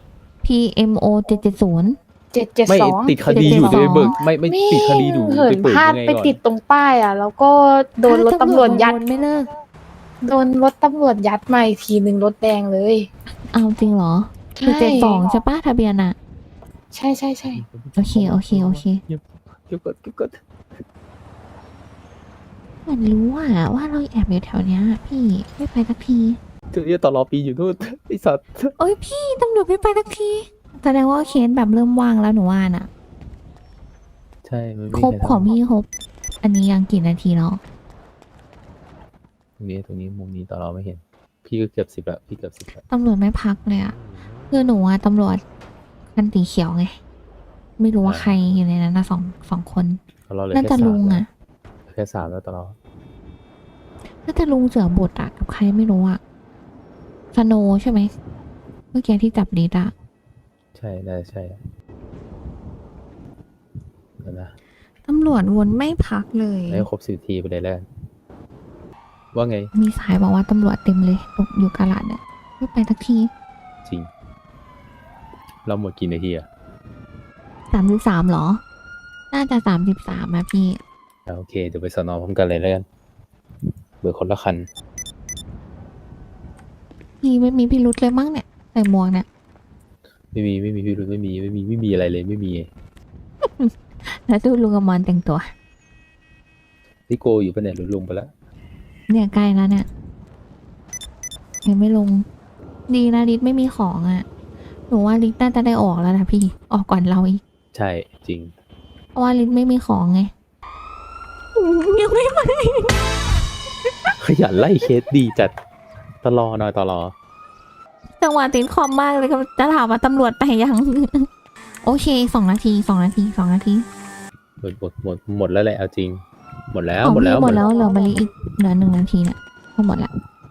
PMO เจ็ดเจ็ดศูนย์ เจ็ดเจ็ดไม่สองติดคดีอยู่จะไปเบิกไม่ไม่ติดคดีอยู่เหินไปเบิกพลาดยังไงไปก่อนติดตรงป้ายอะ แล้วก็โดนรถตำรวจยัดวนไม่เลิกโดนรถตำรวจยัดมาอีกทีหนึ่งรถแดงเลย เอาจริงเหรอใช่คือเจ็ดสองใช่ปะทะเบียนอะใช่ใช่ใช่โอเคโอเคโอเคเก็บเก็บกดเก็บกดเหมือนรู้อะว่าเราแอบอยู่แถวเนี้ย พี่ไม่ไปสักที เจอต่อรอปีอยู่นู่นไอสัตว์โอ้ยพี่ตำรวจไม่ไปสักที แสดงว่าเคสแบบเริ่มว่างแล้วหนูว่าน่ะ ใช่มันไม่ครบมีใทำของพี่ครบ อันนี้ยังกี่นาทีแล้วตรงนี้ตรงนี้มุมนี้ต่อรอไม่เห็น พี่ก็เกือบสิบแล้วพี่เกือบสิบแล้วตำรวจไม่พักเลยอะคือหนูอะตำรวจคันสีเขียวไง ไม่รู้ว่าใครอยู่ในนั้นนะสองสองคน ต่อรอเหลยน่าแค่จะสามลุงแล้วอะแค่สามแล้วต่อรอ น่าจะลุงเสือบทอะกับใครไม่รู้อะ สโนว์ใช่ไหมเมื่อกี้ที่จับลิดอะใช่น่าจะใช่เดี๋ยวนะตำรวจวนไม่พักเลย ให้ครบสิบทีไปเลยแล้วกันว่าไงมีสายบอกว่าตำรวจเต็มเลยตกอยู่กาลาดเนี่ยไม่ไปสักทีจริง เราหมดกี่นาทีอะสามสิบสามหรอ น่าจะสามสิบสามนะพี่ อะโอเค เดี๋ยวไปสอนอพร้อมกันเลยแล้วกันเบิกคนละคัน พี่ไม่มีพิรุษเลยมั้งเนี่ยใส่หมวกเนี่ยไม่มีไม่มีพี่รุธไม่มีไม่มีไม่มีอะไรเลยไม่มีแล้วดูลุงอมรแต่งตัวพี่โกอยู่ปะเนี่ยหรือลงไปแล้วเนี่ยใกล้แล้วเนี่ยยังไม่ลง ดีนะลิศไม่มีของอะ่ะ หนูว่าลิศน่าจะได้ออกแล้วนะพี่ออกก่อนเราอีก ใช่จริง เพราะว่าลิศไม่มีของไงยังไม่มาขยันไล่เคสดีจัด ตลอหน่อยตลอจังหวะติดคอมมากเลยก็จะถามว่าตำรวจไปยัง โอเคสองนาทีสองนาทีสองนาทีหมดหมดหมดหมดแล้วแหละเอาจริง หมดแล้วของหมดแล้วพี่หมดแล้วเหลือมาลิอีกเหลือหนึ่งนาทีเนี่ยก็หมดละ